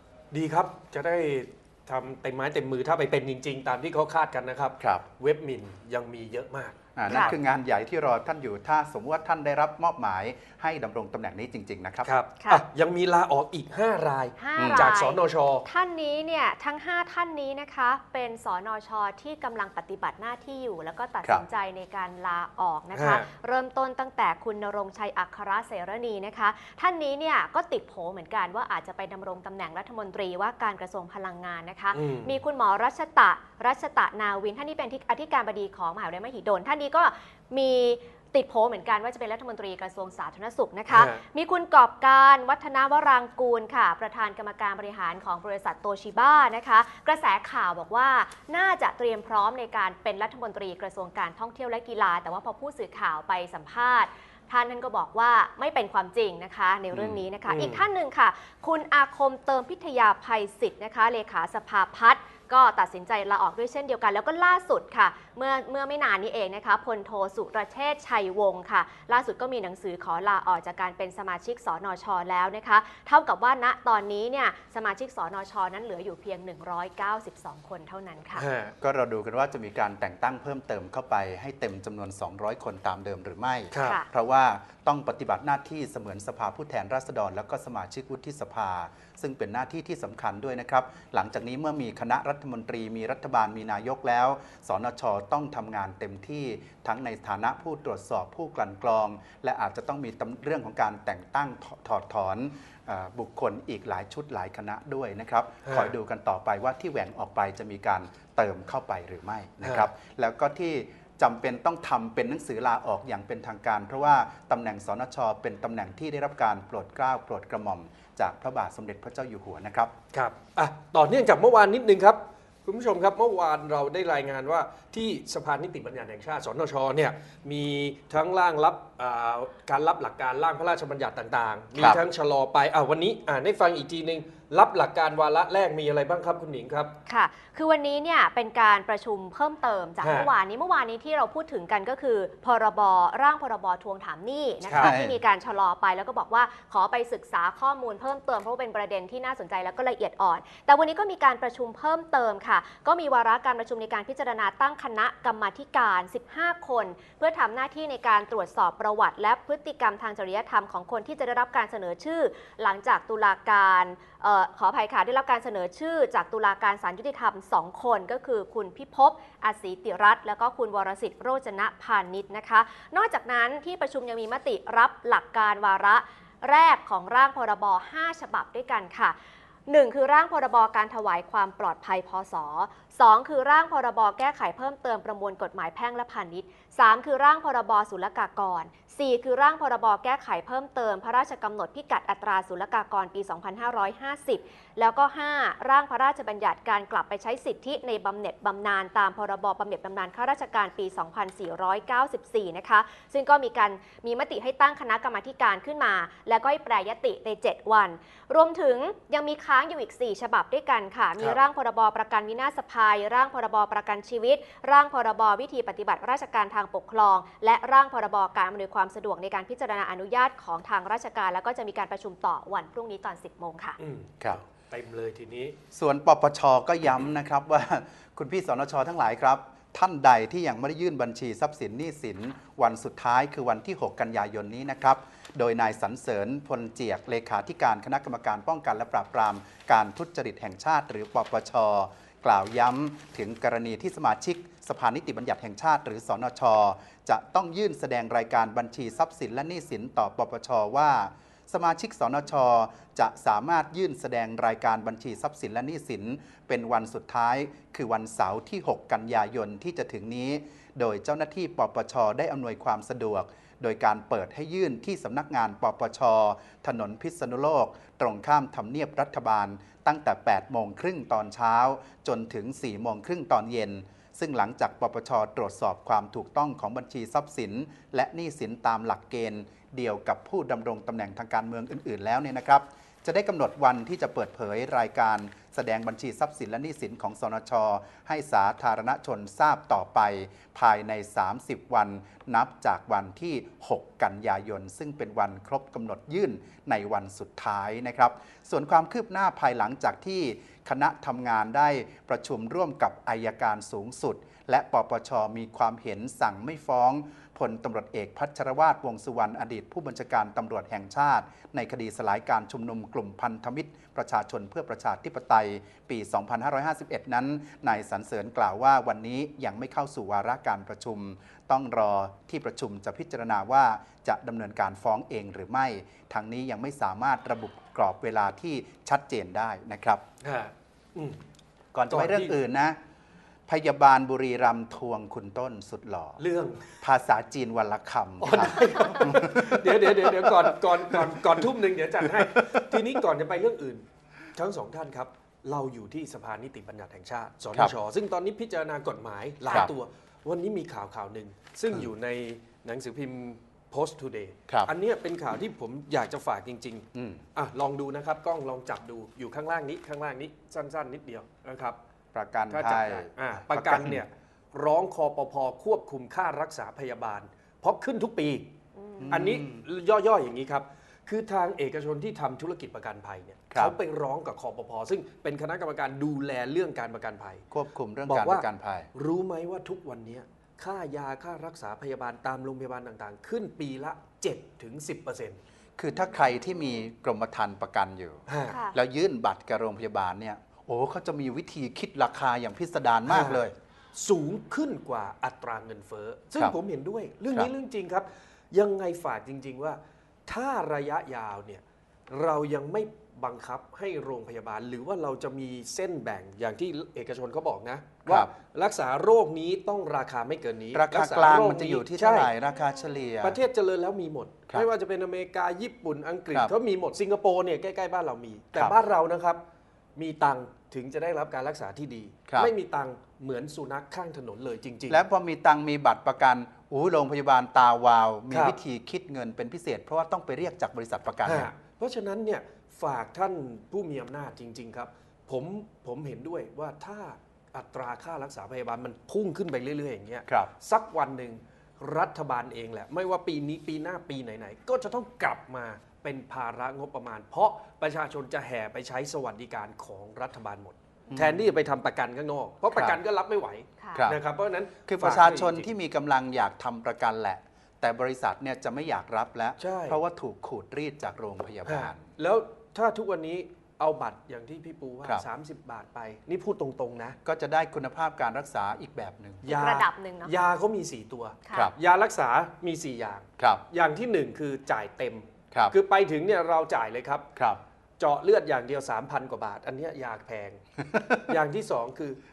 ดีครับจะได้ทำเต็มไม้เต็มมือถ้าไปเป็นจริง ๆ ตามที่เขาคาดกันนะครับ ครับ เว็บมินยังมีเยอะมากอ่า นั่นค่ะคืองานใหญ่ที่รอท่านอยู่ถ้าสมมติว่าท่านได้รับมอบหมายให้ดำรงตำแหน่งนี้จริง ๆ นะครับครับค่ะอะยังมีลาออกอีก 5 รายห้าอืมจากรายสนช ท่านนี้เนี่ยทั้ง 5 ท่านนี้นะคะเป็นสอนอชอที่กำลังปฏิบัติหน้าที่อยู่ แล้วก็ตัดครับสินใจในการลาออกนะคะฮะเริ่มต้นตั้งแต่คุณนรงค์ชัยอัครเสรณีนะคะ ท่านนี้เนี่ยก็ติดโผเหมือนกันว่าอาจจะไปดำรงตำแหน่งรัฐมนตรีว่าการกระทรวงพลังงานนะคะอืมมีคุณหมอรัชตะรัชตะนาวินท่านนี้เป็นที่อธิการบดีของมหาวิทยาลัยมหิดลท่านนี้ก็มีติดโผเหมือนกันว่าจะเป็นรัฐมนตรีกระทรวงสาธารณสุขนะคะฮะมีคุณกอบการวัฒนวรางกูลค่ะ ประธานกรรมการบริหารของบริษัทโตชิบ้านะคะ กระแสข่าวบอกว่าน่าจะเตรียมพร้อมในการเป็นรัฐมนตรีกระทรวงการท่องเที่ยวและกีฬา แต่ว่าพอผู้สื่อข่าวไปสัมภาษณ์ท่านนั้นก็บอกว่าไม่เป็นความจริงนะคะในเรื่องนี้นะคะอืมอีกท่านหนึ่งค่ะ คุณอาคมเติมพิทยาภัยศิษย์นะคะเลขาสภาพัฒน์ ก็ตัดสินใจลาออกด้วยเช่นเดียวกัน แล้วก็ล่าสุดค่ะ เมื่อเมื่อไม่นานนี้เองนะคะพลโทสุรเชษฐ์ชัยวงศ์ค่ะ ล่าสุดก็มีหนังสือขอลาออกจากการเป็นสมาชิกสนช แล้วนะคะ เท่ากับว่าณตอนนี้เนี่ยสมาชิกสนช นั้นเหลืออยู่เพียง 192 คนเท่านั้นค่ะฮะก็เราดูกันว่าจะมีการแต่งตั้งเพิ่มเติมเข้าไปให้เต็มจำนวน 200 คนตามเดิมหรือไม่ครับค่ะเพราะว่าต้องปฏิบัติหน้าที่เสมือนสภาผู้แทนราษฎร แล้วก็สมาชิกวุฒิสภา ซึ่งเป็นหน้าที่ที่สำคัญด้วยนะครับ หลังจากนี้เมื่อมีคณะรัฐมนตรี มีรัฐบาลมีนายกแล้ว สนชต้องทำงานเต็มที่ทั้งในฐานะผู้ตรวจสอบผู้กลั่นกรอง และอาจจะต้องมีตำเรื่องของการแต่งตั้งถถอดถอนเอ่อบุคคลอีกหลายชุดหลายคณะด้วยนะครับฮะคอยดูกันต่อไปว่าที่แหว่งออกไปจะมีการเติมเข้าไปหรือไม่นะครับ แล้วก็ที่ จำเป็นต้องทำเป็นหนังสือลาออกอย่างเป็นทางการ เพราะว่าตำแหน่งสนช เป็นตำแหน่งที่ได้รับการโปรดเกล้าโปรดกระหม่อม จากพระบาทสมเด็จพระเจ้าอยู่หัวนะครับครับอะต่อเนื่องจากเมื่อวานนิดนึงครับคุณผู้ชมครับเมื่อวานเราได้รายงานว่าที่สภานิติบัญญัติแห่งชาติสนชเนี่ยมีทั้งร่างรับ การรับหลักการร่างพระราชบัญญัติต่างๆ มีครับทั้งชะลอไปอ่าวันนี้อ่านได้ฟังอีกทีนึง รับหลักการวาระแรกมีอะไรบ้างครับคุณหนิงครับ ค่ะ คือวันนี้เนี่ยเป็นการประชุมเพิ่มเติมจากฮะเมื่อวานนี้เมื่อวานนี้ที่เราพูดถึงกันก็คือ พรบร่างพรบทวงถามหนี้นะใช่คะที่มีการชะลอไปแล้วก็บอกว่าขอไปศึกษาข้อมูลเพิ่มเติมเพราะว่าเป็นประเด็นที่น่าสนใจแล้วก็ละเอียดอ่อน แต่วันนี้ก็มีการประชุมเพิ่มเติมค่ะ ก็มีวาระการประชุมในการพิจารณาตั้งคณะกรรมาธิการ 15 คน เพื่อทำหน้าที่ในการตรวจสอบประวัติและพฤติกรรมทางจริยธรรมของคนที่จะได้รับการเสนอชื่อ หลังจากตุลาการออขออภัยค่ะได้รับการเสนอชื่อ จากตุลาการศาลยุติธรรม 2 คน ก็คือคุณพิภพอาศีติรัตน์แล้วก็คุณวรสิทธิ์โรจนะพานิชนะคะ นอกจากนั้นที่ประชุมยังมีมติรับหลักการวาระแรกของร่างพรบ 5 ฉบับด้วยกันค่ะ 1 คือร่างพรบการถวายความปลอดภัยพศ 2 คือร่างพรบแก้ไขเพิ่มเติมประมวลกฎหมายแพ่งและพาณิชย์ 3 คือร่างพรบศุลกากร 4 คือร่างพรบแก้ไขเพิ่มเติม พระราชกำหนดพิกัดอัตราศุลกากรปี 2550 แล้วก็ 5 ร่างพระราชบัญญัติการกลับไปใช้สิทธิในบำเหน็จบำนาญตามพรบบำเหน็จบำนาญข้าราชการปี 2494 นะคะ ซึ่งก็มีการมีมติให้ตั้งคณะกรรมาธิการขึ้นมา แล้วก็ให้แปรยติใน 7 วัน รวมถึงยังมีค้างอยู่อีก 4 ฉบับด้วยกันค่ะ มีร่างพรบประกันวินาศภัย ร่างพรบประกันชีวิต ร่างพรบวิธีปฏิบัติราชการทางปกครอง และร่างพรบการอำนวยความสะดวกในการพิจารณาอนุญาตของทางราชการ แล้วก็จะมีการประชุมต่อวันพรุ่งนี้ตอน 10 โมงค่ะ อืมครับ เต็มเลยทีนี้ ส่วนปปชก็ย้ำนะครับว่าคุณพี่สนชทั้งหลายครับ ท่านใดที่ยังไม่ได้ยื่นบัญชีทรัพย์สินหนี้สิน วันสุดท้ายคือวันที่ 6 กันยายนนี้นะครับ โดยนายสรรเสริญพลเจียกเลขาธิการคณะกรรมการป้องกันและปราบปรามการทุจริตแห่งชาติ หรือปปช กล่าวย้ำถึงกรณีที่สมาชิกสภานิติบัญญัติแห่งชาติ หรือสนช จะต้องยื่นแสดงรายการบัญชีทรัพย์สินและหนี้สินต่อปปชว่า สมาชิกสนช จะสามารถยื่นแสดงรายการบัญชีทรัพย์สินและหนี้สิน เป็นวันสุดท้าย คือวันเสาร์ที่ 6 กันยายนที่จะถึงนี้ โดยเจ้าหน้าที่ปปชได้อำนวยความสะดวกโดยการเปิดให้ยื่นที่สำนักงานปปช ถนนพิษณุโลก ตรงข้ามทำเนียบรัฐบาล ตั้งแต่ 8 โมงครึ่งตอนเช้า จนถึง 4 โมงครึ่งตอนเย็น ซึ่งหลังจากปปชตรวจสอบความถูกต้องของบัญชีทรัพย์สิน และหนี้สินตามหลักเกณฑ์ เดียวกับผู้ดำรงตำแหน่งทางการเมืองอื่น ๆ แล้วเนี่ยนะครับ จะได้กำหนดวันที่จะเปิดเผยรายการแสดงบัญชีทรัพย์สินและหนี้สินของสนช ให้สาธารณชนทราบต่อไป ภายใน 30 วัน นับจากวันที่ 6 กันยายน ซึ่งเป็นวันครบกำหนดยื่นในวันสุดท้ายนะครับ ส่วนความคืบหน้าภายหลังจากที่คณะทำงานได้ประชุมร่วมกับอายการสูงสุด และปปชมีความเห็นสั่งไม่ฟ้อง ลตำรวจเอกพัชรวาทวงสุวรรณอดีต ผู้บัญชาการตำรวจแห่งชาติ ในคดีสลายการชุมนุมกลุ่มพันธมิตร ประชาชนเพื่อประชาธิปไตย ปี 2551 นั้นนายสรรเสริญกล่าวว่าวันนี้ยังไม่เข้าสู่วาระการประชุม ต้องรอที่ประชุมจะพิจารณาว่าจะดำเนินการฟ้องเองหรือไม่ทางนี้ยังไม่สามารถระบุกรอบเวลาที่ชัดเจนได้นะครับฮะอืมก่อนจะไปก่อนที่เรื่องอื่นนะ พยาบาลบุรีรัมย์ทวงคุณต้นสุดหล่อเรื่องภาษาจีนวันละคอ๋อำครับได้ครับ เดี๋ยวเดี๋ยวเดี๋ยวเดี๋ยวก่อนก่อนก่อนก่อนทุ่มหนึ่งเดี๋ยวจัดให้ ทีนี้ก่อนจะไปเรื่องอื่น ทั้งสองท่านครับ เราอยู่ที่สภานิติบัญญัติแห่งชาติสนครับชซึ่งตอนนี้พิจารณากฎหมายหลายครับ ตัว วันนี้มีข่าวข่าวหนึ่ง ซึ่งอยู่ในหนังสือพิมพ์ Post Today ครับอันเนี้ยเป็นข่าวที่ผมอยากจะฝากจริง อืม ๆอะลองดูนะครับกล้องลองจับดูอยู่ข้างล่างนี้ข้างล่างนี้สั้น ๆ นิดเดียวนะครับ ประกันค่าภัจัดยการอ่าประกันเนี่ยร้องคอปพควบคุมค่ารักษาพยาบาล เพราะขึ้นทุกปี อันนี้ย่อๆอย่างนี้ครับ คือทางเอกชนที่ทำธุรกิจประกันภัยเนี่ยครับ เขาไปร้องกับคอปพซึ่งเป็นคณะกรรมการดูแลเรื่องการประกันภัย ควบคุมเรื่องบอกการว่าประกันภัย รู้ไหมว่าทุกวันเนี้ยค่ายาค่ารักษาพยาบาลตามโรงพยาบาลต่างๆ ขึ้นปีละ7ถึง10%คือถ้าใครที่มีกรมธรรม์ประกันอยู่ฮะค่ะ แล้วยื่นบัตรกับโรงพยาบาลเนี่ยโอ้เขาจะมีวิธีคิดราคาอย่างพิสดารมากเลย สูงขึ้นกว่าอัตราเงินเฟ้อซึ่งครับผมเห็นด้วย เรื่องครับนี้เรื่องจริงครับ ยังไงฝากจริง ๆ ว่า ถ้าระยะยาวเนี่ยเรายังไม่บังคับให้โรงพยาบาล หรือว่าเราจะมีเส้นแบ่งอย่างที่เอกชนเขาบอกนะ ว่ารักษาโรคนี้ต้องราคาไม่เกินนี้ราคากลางมันจะอยู่ที่เท่าไหร่ราคาเฉลี่ย ประเทศเจริญแล้วมีหมด ครับไม่ว่าจะเป็นอเมริกาญี่ปุ่นอังกฤษครับเขามีหมดสิงคโปร์เนี่ยใกล้ ๆ บ้านเรามี แต่ครับบ้านเรานะครับ มีตังค์ ถึงจะได้รับการรักษาที่ดี ครับ ไม่มีตังค์เหมือนสุนัขข้างถนนเลยจริง ๆ แล้วพอมีตังค์มีบัตรประกันอู้โรงพยาบาลตาวาว มีครับ วิธีคิดเงินเป็นพิเศษ เพราะว่าต้องไปเรียกจากบริษัทประกันฮะเพราะฉะนั้นเนี่ยฝากท่านผู้มีอำนาจจริง ๆ ครับ ผมผมเห็นด้วยว่าถ้าอัตราค่ารักษาพยาบาลมันพุ่งขึ้นไปเรื่อย ๆ อย่างเงี้ยครับ สักวันหนึ่งรัฐบาลเองแหละ ไม่ว่าปีนี้ปีหน้าปีไหน ๆ ก็จะต้องกลับมา เป็นภาระงบประมาณ เพราะประชาชนจะแห่ไปใช้สวัสดิการของรัฐบาลหมด แทนที่จะไปทำประกันข้างนอก เพราะประกันก็รับไม่ไหวค่ะครับ นะครับเพราะฉะนั้นคือฝปกระชาชนด้วยจริงๆที่มีกำลังอยากทำประกันแหละ แต่บริษัทเนี่ยจะไม่อยากรับแล้ว ใช่ เพราะว่าถูกขูดรีดจากโรงพยาบาลฮะแล้วถ้าทุกวันนี้เอาบัตรอย่างที่พี่ปูว่าครับ 30 บาทไป นี่พูดตรงๆนะ ก็จะได้คุณภาพการรักษาอีกแบบหนึ่งอีกระดับหนึ่งเนอะ ยาเขามี 4 ตัว ค่ะ ครับ ยารักษามี 4 อย่าง ครับ อย่างทีหนึ่1 คือจ่ายเต็ม ครับ คือไปถึงเนี่ยเราจ่ายเลยครับ ครับ เจาะเลือดอย่างเดียว 3,000 กว่าบาท อันเนี้ยยาแพง อย่างที่ 2 คือ